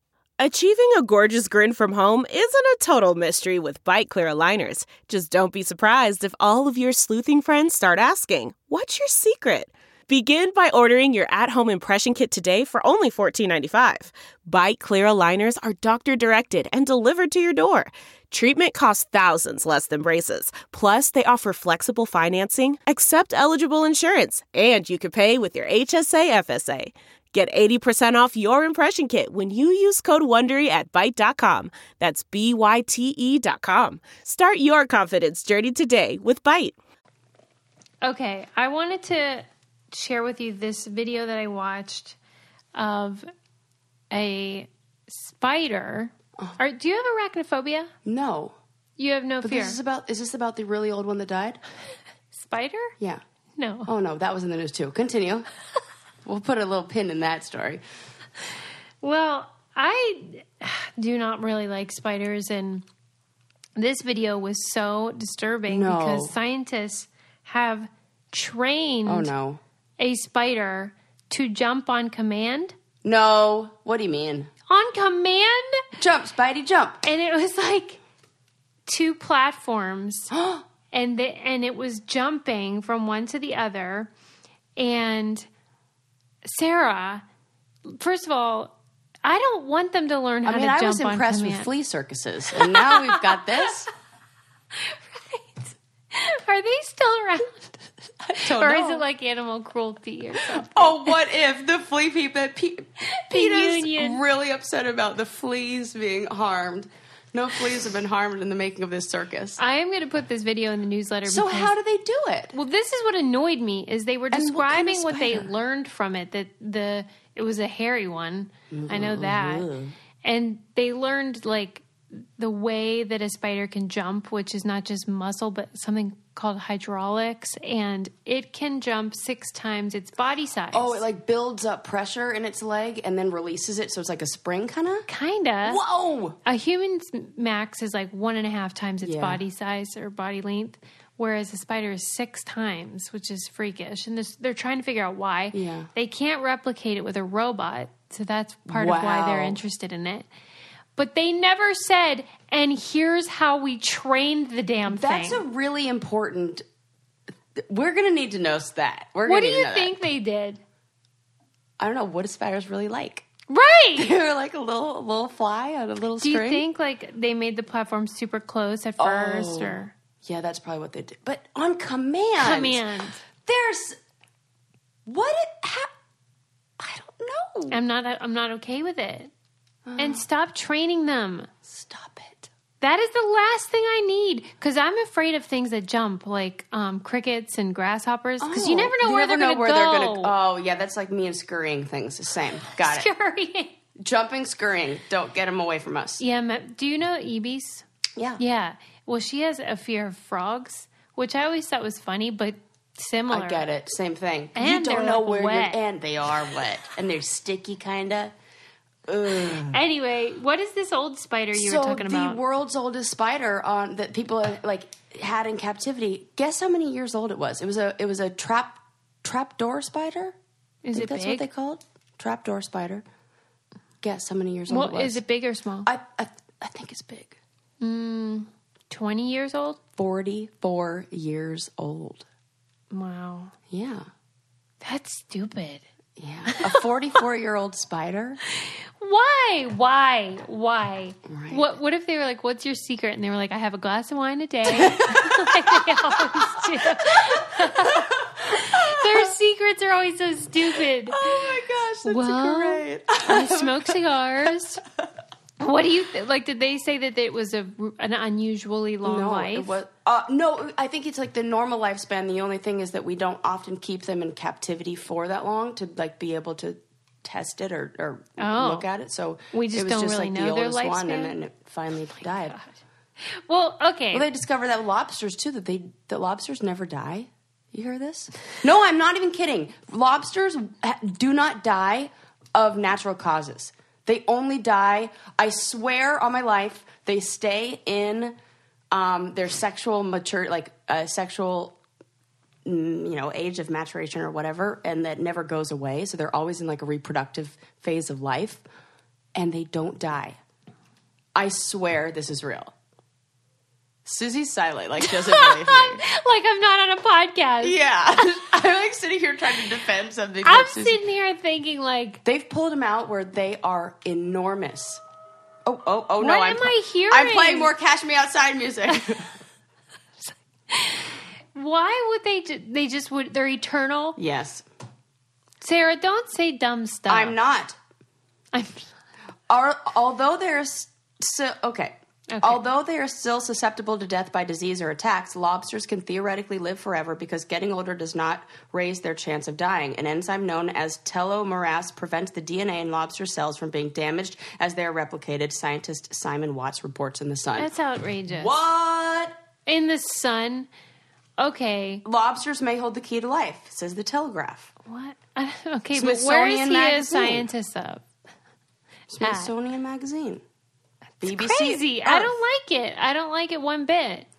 Achieving a gorgeous grin from home isn't a total mystery with bite clear aligners. Just don't be surprised if all of your sleuthing friends start asking, What's your secret? Begin by ordering your at home impression kit today for only $14.95. Bite clear aligners are doctor directed and delivered to your door. Treatment costs thousands less than braces. Plus, they offer flexible financing, accept eligible insurance, and you can pay with your HSA FSA. Get 80% off your impression kit when you use code WONDERY at Byte.com. That's B-Y-T-E E dot com. Start your confidence journey today with Byte. okay. I wanted to share with you this video that I watched of a spider. Are, do you have arachnophobia? No. You have no Oh. But fear. this is about is this about the really old one that died? spider? Yeah. No. Oh no, that was in the news too. Continue. we'll put a little pin in that story. Well, I do not really like spiders, and This video was so disturbing No. because scientists have trained Oh no. a spider to jump on command. No. What do you mean? On command? Jump, Spidey, jump. And it was like two platforms. and the, and it was jumping from one to the other. And Sarah, first of all, I don't want them to learn how I mean, to I jump was on impressed with command. flea circuses, and now we've got this. Are they still around? Don't or know. is it like animal cruelty or something? oh, what if the flea people? Pe- PETA's union. really upset about the fleas being harmed. No fleas have been harmed in the making of this circus. I am going to put this video in the newsletter. So because- how do they do it? Well, this is what annoyed me is they were And what kind of describing what, they spider? learned from it that the it was a hairy one. I know that. And they learned like the way that a spider can jump, which is not just muscle but something called hydraulics and it can jump 6 times its body size. Oh, it like builds up pressure in its leg and then releases it, so it's like a spring, kind of. kind of. Whoa! a human's max is like one and a half times its Yeah. body size or body length, whereas a spider is six times, which is freakish. And this, they're trying to figure out why. Yeah. They can't replicate it with a robot, so that's part of why they're Wow. interested in it. But they never said, and here's how we trained the damn That's thing. a really important. We're gonna need to know that. We're gonna what do need to you know that. think they did? I don't know. What do spiders really like? Right. They're like a little little fly on a little do string. you think like they made the platform super close Oh. at first or Yeah, that's probably what they did. But on command, command? there's what? It, how, I don't know. I'm not I'm not okay with it. And stop training them. Stop it. That is the last thing I need because I'm afraid of things that jump, like um, crickets and grasshoppers, because you Oh, never know where never know they're going to where go. they're gonna- Oh, yeah, that's like me and scurrying things. The same. Got it. Scurrying. Jumping, scurrying. Don't get them away from us. Yeah. ma- Do you know Ebis? Yeah. Yeah. Well, she has a fear of frogs, which I always thought was funny, but similar. I get it. Same thing. you And don't they're, know like, where wet. you're and they are wet. And they're sticky kinda. Anyway, what is this old spider you so were talking the about? world's oldest spider on that people uh, like had in captivity. Guess how many years old it was? It was a it was a trap trapdoor spider. is I think it that's big? what they call it? Trapdoor spider. Guess how many years old well, it was? is it big or small? I, I I think it's big. 20 years old? Forty four years old. Wow. Yeah. That's stupid. Yeah. A forty four year old spider. Why? Why? Why? Right. What what if they were like, What's your secret? And they were like, I have a glass of wine a day. like they always do. Their secrets are always so stupid. Oh my gosh, that's Well, great. I smoke cigars. What do you th- like? Did they say that it was a, an unusually long No, life? it was. Uh, no, I think it's like the normal lifespan. The only thing is that we don't often keep them in captivity for that long to like be able to test it or, or Oh. look at it. So We just it was don't just really like know the their oldest one, lifespan? and then it finally died. Well, okay. Well, they discovered that lobsters too that they that lobsters never die. You hear this? No, I'm not even kidding. Lobsters ha- do not die of natural causes. They only die. I swear on my life, they stay in um, their sexual mature, like uh, sexual, mm, you know, age of maturation or whatever, and that never goes away. So they're always in like a reproductive phase of life, and they don't die. I swear this is real. Susie's silent, like doesn't believe me. like I'm not on a podcast. Yeah, I'm like sitting here trying to defend something. that I'm Susie- sitting here thinking, like, They've pulled them out where they are enormous. Oh, oh, oh! no, What I'm am I hearing? I'm playing more "Cash Me Outside" music. why would they? Ju- they just would. They're eternal. yes, Uh, Sarah, don't say dumb stuff. I'm not. I'm, Are, although they are s- so, okay. Okay. Although they are still susceptible to death by disease or attacks, lobsters can theoretically live forever because getting older does not raise their chance of dying. An enzyme known as telomerase prevents the DNA in lobster cells from being damaged as they are replicated, scientist Simon Watts reports in The Sun. that's outrageous. what? In the sun. Okay. Lobsters may hold the key to life, says The Telegraph. What? Okay, but where is Smithsonian he a Magazine. scientist of? Smithsonian Magazine. BBC Crazy. I Earth. don't like it. I don't like it one bit.